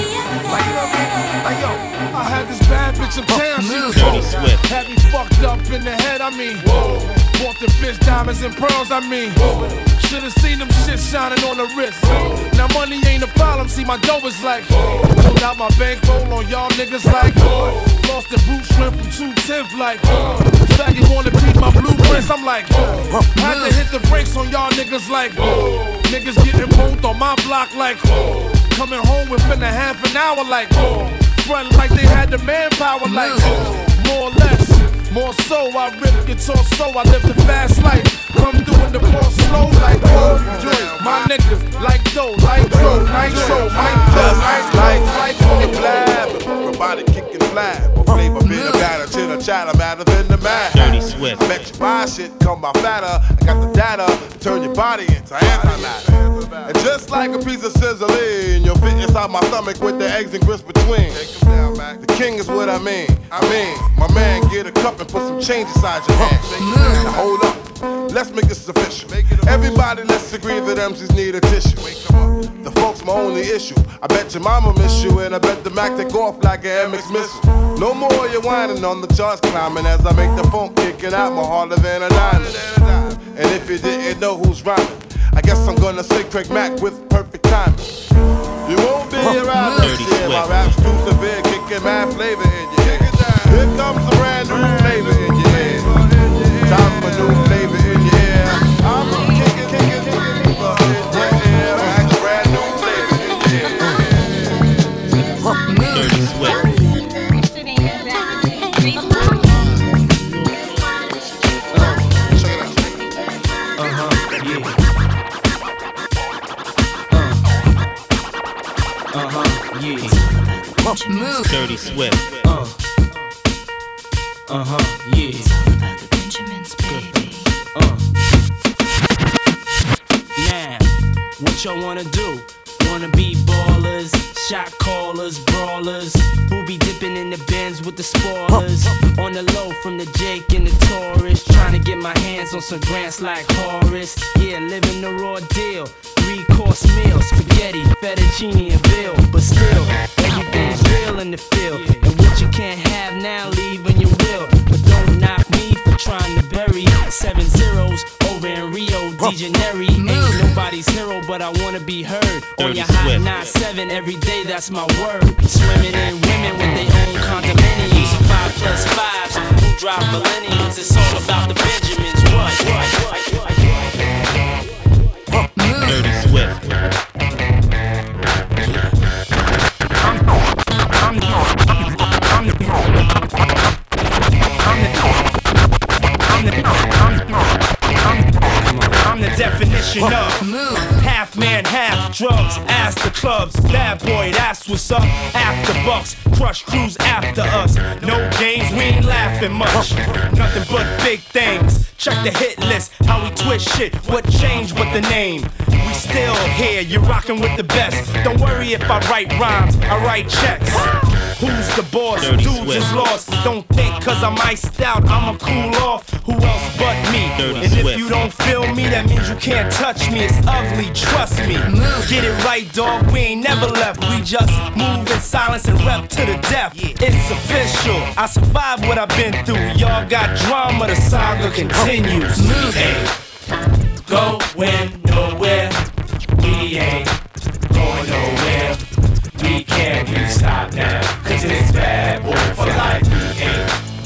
Like, you know what I mean? Like, yo, I had this bad bitch uptown, she was woke. Had me fucked up in the head, I mean. Whoa. Bought the bitch diamonds and pearls, I mean. Whoa. Should've seen them shit shining on the wrist. Now money ain't a problem, see my dough is like. Pulled out my bankroll on y'all niggas like. Lost the boot shrimp from 210 like. Faggy wanna beat my blueprints, I'm like. Had to hit the brakes on y'all niggas like. Niggas getting both on my block like. Coming home within a half an hour like. Front like they had the manpower like. More or less. More so, I rip guitar so I live the fast life. Come doing the ball slow like. Joy, my niggas like dough, like dough, nitro, mic flow, Just like like fucking blab, robotic kicking flab, or flavor bit of batter, chitter chatter, matter than the mad. Dirty Swift. Bet you buy shit, come by fatter. I got the data turn your body into antimatter. And just like a piece of sizzling, you'll fit inside my stomach with the eggs and grits between. The king is what I mean. I mean, my man, get a cup and put some change inside your hand. Now hold up, let's make this official. Everybody, let's agree that MCs need a tissue. The folks, my only issue. I bet your mama miss you, and I bet the Mac take off like an MX missile. No more you whining on the charts climbing as I make the phone kicking out more harder than a diamond. And if you didn't know who's rhyming, I guess I'm gonna say Craig Mack with perfect timing. You won't be oh, around Dirty next year. My rap's too severe, kicking mad flavor in your ear. Here comes a brand new flavor in your ear. Time for new Move. Dirty Swift. Uh. Uh-huh, yeah. Uh. Now, what y'all wanna do? Wanna be ballers, shot callers, brawlers, who be dipping in the bins with the spoilers. On the low from the Jake and the Taurus, trying to get my hands on some grants like Horace. Yeah, living the raw deal. Three course meal, spaghetti, fettuccine, and veal. But still, everything's real in the field. And what you can't have now, leave when you will. But don't knock me for trying to bury seven zeros over in Rio de Janeiro. Ain't nobody's hero, but I wanna be heard. On your hot 9-7 every day, that's my word. Swimming in women with their own condominiums. Five plus fives, who drive millenniums. It's all about the Benjamins. What? What? What? Dirty Swift. I'm the definition of move. half man, half drugs, ass to clubs. Bad boy, that's what's up. After bucks, crush crews after us. No games, we ain't laughing much. Nothing but big things. Check the hit list shit. What changed but the name? We still here, you're rocking with the best. Don't worry if I write rhymes, I write checks. Who's the boss? Dirty Dudes Swift. is lost. Don't think cause I'm iced out, I'ma cool off. Who else but me? Dirty and if you don't feel me, that means you can't touch me. It's ugly, trust me. Get it right, dog. We ain't never left. We just move in silence and rep to the death. It's official. I survived what I've been through. Y'all got drama, the saga continues. Ain't going nowhere. We ain't going nowhere. We can't be stopped now. Cause it's bad boy for life. We ain't